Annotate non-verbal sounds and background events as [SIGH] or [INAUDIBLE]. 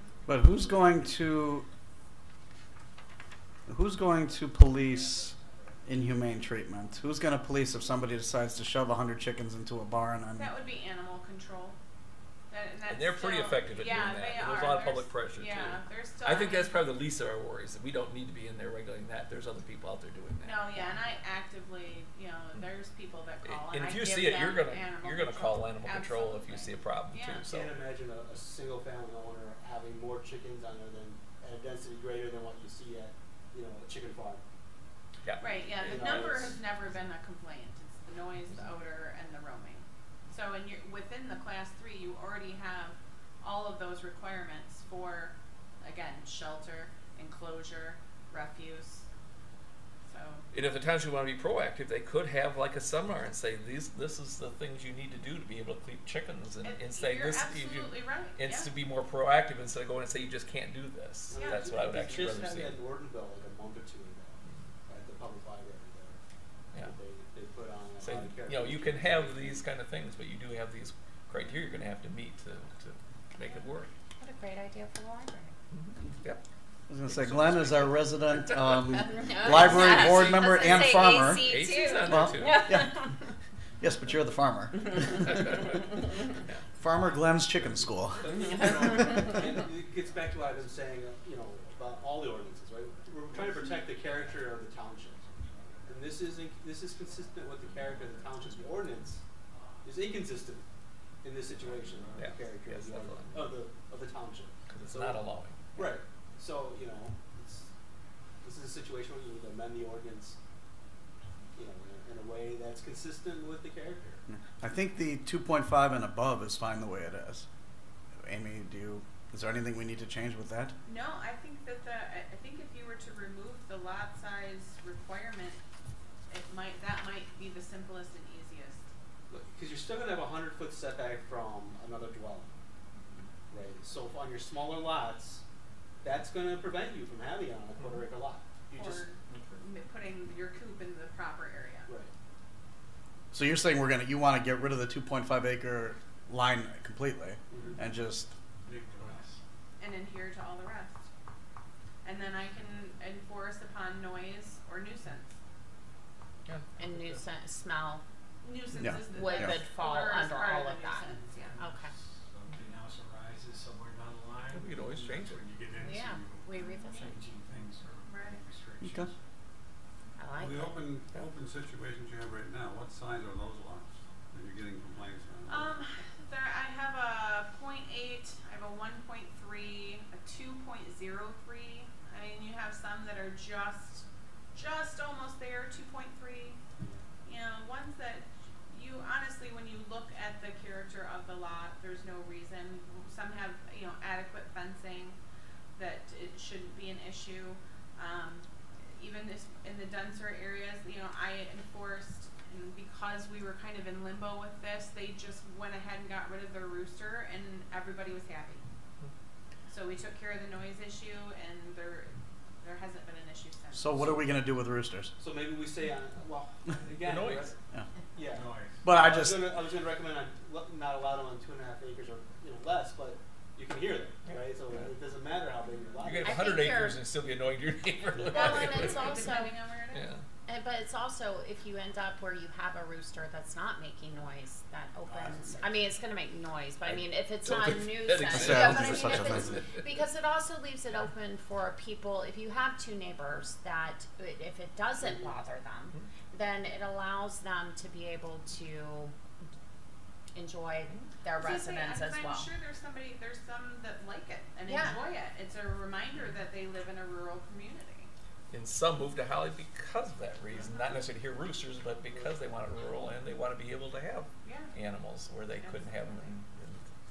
But who's going to who's going to police inhumane treatment? Who's going to police if somebody decides to shove hundred chickens into a barn and That would be animal control. That, and, that's And they're pretty still- effective at doing yeah, that. They There's a are. lot of There's- public pressure, too. yeah, there's still. I think that's probably the least of our worries. that We don't need to be in there regulating that. There's other people out there doing that. No, yeah, and I actively, you know, there's people that call. And I if you give see it, them you're gonna animal you're gonna control. call animal control if you Absolutely. see a problem Yeah. too. Yeah. So Can't imagine a, a single family owner having more chickens on there than, at a density greater than what you see at, you know, a chicken farm. yeah. Right, yeah, You the know, number it's- has never been a complaint, it's the noise, the odor, and the roaming. So in your, within the class three, you already have all of those requirements for, again, shelter, enclosure, refuse. So, And if the township want to be proactive, they could have like a seminar and say these this is the things you need to do to be able to keep chickens and, It- and say you're this absolutely you, right, and yeah. to be more proactive instead of going and say you just can't do this. Yeah. That's what I would They actually just rather had see. that in Ortonville like a month or two ago, at the public library there. Yeah. that They, they put on. a Say lot of you know characters. you can have these kind of things, but you do have these criteria you're going to have to meet to, to make it work. What a great idea for the library. Yep. I was going to say Glenn is our resident um, No, library it's board not. member Let's and say farmer. AC AC's too. on Well, there too. yeah. Yes, but you're the farmer. Yeah. farmer Glenn's Chicken School. And [LAUGHS] it gets back to what I've been saying, uh, you know, about all the ordinances, right? We're trying to protect the character of the township. And this is, in- this is consistent with the character of the township's The ordinance, is inconsistent in this situation, with Yeah, the character yes, of the, definitely. ord- of the, of the township. 'Cause it's So- not allowing. Right, so, you know, it's, this is a situation where you would amend the ordinance, you know, in a, in a way that's consistent with the character. Mm-hmm. I think the 2.5 and above is fine the way it is. Amy, do you? Is there anything we need to change with that? no, I think that the, I, I think if you were to remove the lot size requirement, it might, that might be the simplest and easiest. Because you're still gonna have a hundred foot setback from another dwelling, right? So if on your smaller lots, that's gonna prevent you from having it on a quarter acre lot. You just, Or m- putting your coop in the proper area. right, So you're saying we're gonna you want to get rid of the 2.5 acre line completely Mhm. and just and adhere to all the rest. And then I can enforce upon noise or nuisance. Yeah. [LAUGHS] And nuisance smell. Nuisance Yeah. is the Would- the would fall odor is under part all the of that. nuisance, yeah. Okay. Something else arises somewhere down the line. We could always change it. When you get into Yeah, we revisit. changing things or Right. restrictions. okay. I like The it. open, open situations you have right now, what size are those lots that you're getting complaints on? Um, there I have a point eight, I have a one point three, a two point zero three. I mean, you have some that are just, just almost there, two point three. You know, ones that you honestly, when you look at the character of the lot, there's no reason. Some have, you know, adequate fencing that it shouldn't be an issue. Um, even this, in the denser areas, you know, I enforced, and because we were kind of in limbo with this, they just went ahead and got rid of their rooster and everybody was happy. So we took care of the noise issue and there, there hasn't been an issue since. So what are we gonna do with roosters? so maybe we say on, [LAUGHS] well, again. The noise. right- Yeah. Yeah. Noise. But I was just gonna- I was gonna recommend on, lo- not allow them on two and a half acres or, you know, less, but you can hear them, Yeah. right? So Yeah. it doesn't matter how big your lot You can is. have I 100 think acres you're- and still be annoying to your neighbor. [LAUGHS] Well, and [LAUGHS] it's also- Depending on where it is. yeah. And- But it's also if you end up where you have a rooster that's not making noise, that opens. I mean, it's going to make noise, but I mean, if it's Oh, I not a don't think nuisance, that exists. Yeah, I yeah, don't but I think mean, there's if such a it's, [LAUGHS] because it also leaves it open for people. If you have two neighbors that, i- if it doesn't bother them, Mm-hmm. then it allows them to be able to enjoy Mm-hmm. their I was gonna say, residence as I'm, well. I'm sure there's somebody, there's some that like it and Yeah. enjoy it. It's a reminder that they live in a rural community. And some move to Holly because of that reason, not necessarily to hear roosters, but because they want it rural and they want to be able to have Yeah. animals where they couldn't have them. In, in